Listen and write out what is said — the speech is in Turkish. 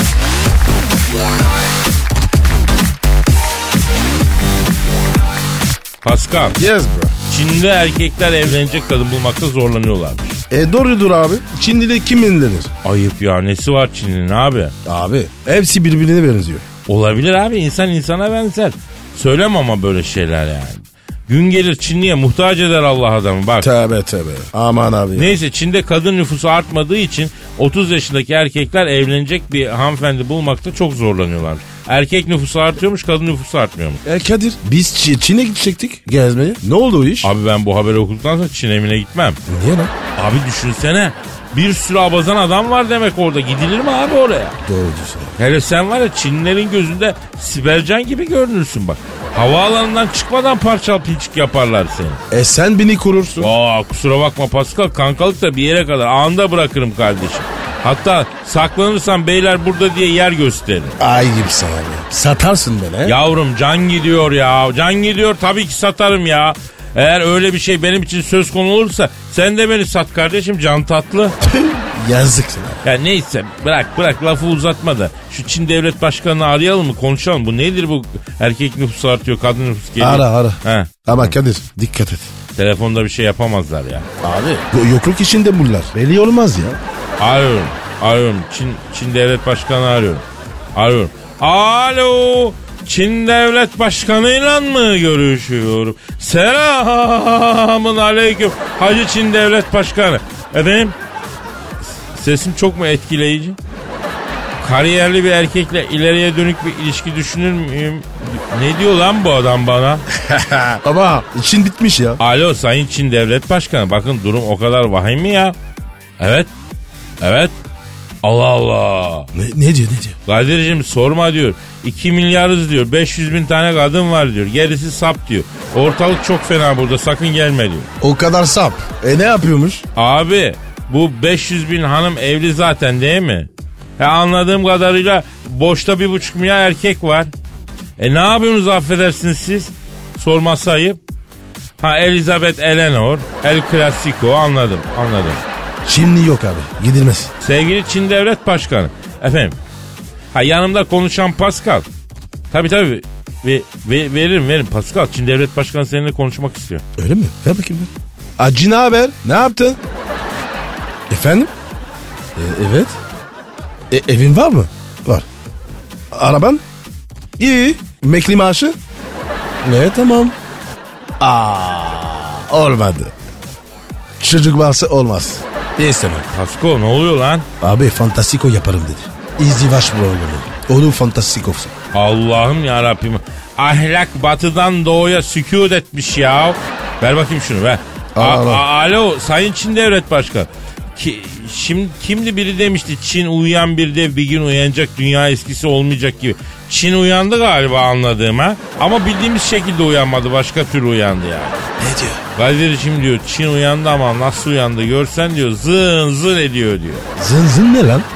Pascal. Yes bro. Çin'de erkekler evlenecek kadın bulmakta zorlanıyorlar. E doğrudur abi. Çinli'de kim yenilenir? Ayıp ya nesi var Çin'in abi? Abi hepsi birbirine benziyor. Olabilir abi insan insana benzer. Söylem ama böyle şeyler yani. Gün gelir Çinli'ye muhtaç eder Allah adamı bak. Tövbe tövbe. Aman abi. Neyse Çin'de kadın nüfusu artmadığı için 30 yaşındaki erkekler evlenecek bir hanımefendi bulmakta çok zorlanıyorlar. Erkek nüfusu artıyormuş kadın nüfusu artmıyormuş. E Kadir biz Ç- Çin'e gidecektik gezmeye. Ne oldu o iş? Abi ben bu haberi okuduktan sonra Çin evine gitmem. Niye lan? Abi düşünsene bir sürü abazan adam var demek orada gidilir mi abi oraya? Doğru diyorsun. Hele sen var ya Çinlilerin gözünde Sibercan gibi görünürsün bak. Havaalanından çıkmadan parçal pinçik yaparlar seni. E sen beni korursun. Aa kusura bakma Pascal kankalık da bir yere kadar anda bırakırım kardeşim. Hatta saklanırsan beyler burada diye yer gösterin. Ay gibi sana be. Satarsın beni he? Yavrum can gidiyor ya. Can gidiyor tabii ki satarım ya. Eğer öyle bir şey benim için söz konu olursa sen de beni sat kardeşim can tatlı. Yazık sana. Ya neyse bırak bırak lafı uzatma da şu Çin devlet başkanını arayalım mı konuşalım bu nedir bu erkek nüfusu artıyor kadın nüfusu geliyor. Ara ara. He, Ama Kadir dikkat et. telefonda bir şey yapamazlar ya. Abi. Bu yokluk işinde bunlar. Belli olmaz ya. Arıyorum arıyorum Çin, Çin devlet başkanı arıyorum. Arıyorum. Alo Çin devlet başkanıyla mı görüşüyorum? Selamın aleyküm Hacı Çin devlet başkanı. Efendim sesim çok mu etkileyici? Kariyerli bir erkekle ileriye dönük bir ilişki düşünür müyüm? Ne diyor lan bu adam bana? Ama için bitmiş ya. Alo Sayın Çin Devlet Başkanı bakın durum o kadar vahim mi ya? Evet. Evet. Allah Allah. Ne, ne diyor ne diyor? Kadir'cim sorma diyor. 2 milyarız diyor. 500 bin tane kadın var diyor. Gerisi sap diyor. Ortalık çok fena burada sakın gelme diyor. O kadar sap. E ne yapıyormuş? Abi bu 500 bin hanım evli zaten değil mi? Ya anladığım kadarıyla boşta bir buçuk milyar erkek var. E ne yapıyorsunuz affedersiniz siz? Sorması ayıp. Ha Elizabeth Eleanor, El Clasico anladım anladım. Şimdi yok abi. Gidilmez. Sevgili Çin Devlet Başkanı. Efendim. Ha yanımda konuşan Pascal. Tabii tabii. Ve, ve, veririm veririm Pascal. Çin Devlet Başkanı seninle konuşmak istiyor. Öyle mi? Ver bakayım ben. Acı ne haber? Ne yaptın? Efendim? E, evet. E, evin var mı? Var. Araban? İyi. Mekli maaşı? Ne tamam. Aa, olmadı. Çocuk varsa olmaz. İstemem. Pasko ne oluyor lan? Abi fantasiko yaparım dedi. İzdivaç programı. Onu fantasikosun. Allah'ım ya Rabbim. Ahlak batıdan doğuya sükut etmiş ya. Ver bakayım şunu ver. A- Al, al. a- alo Sayın Çin Devlet Başkanı. Ki, şimdi kimdi biri demişti Çin uyuyan bir dev bir gün uyanacak dünya eskisi olmayacak gibi. Çin uyandı galiba anladığım ha. Ama bildiğimiz şekilde uyanmadı başka türlü uyandı yani. Ne diyor? Kadir'cim diyor Çin uyandı ama nasıl uyandı görsen diyor zın zın ediyor diyor. Zın zın ne lan?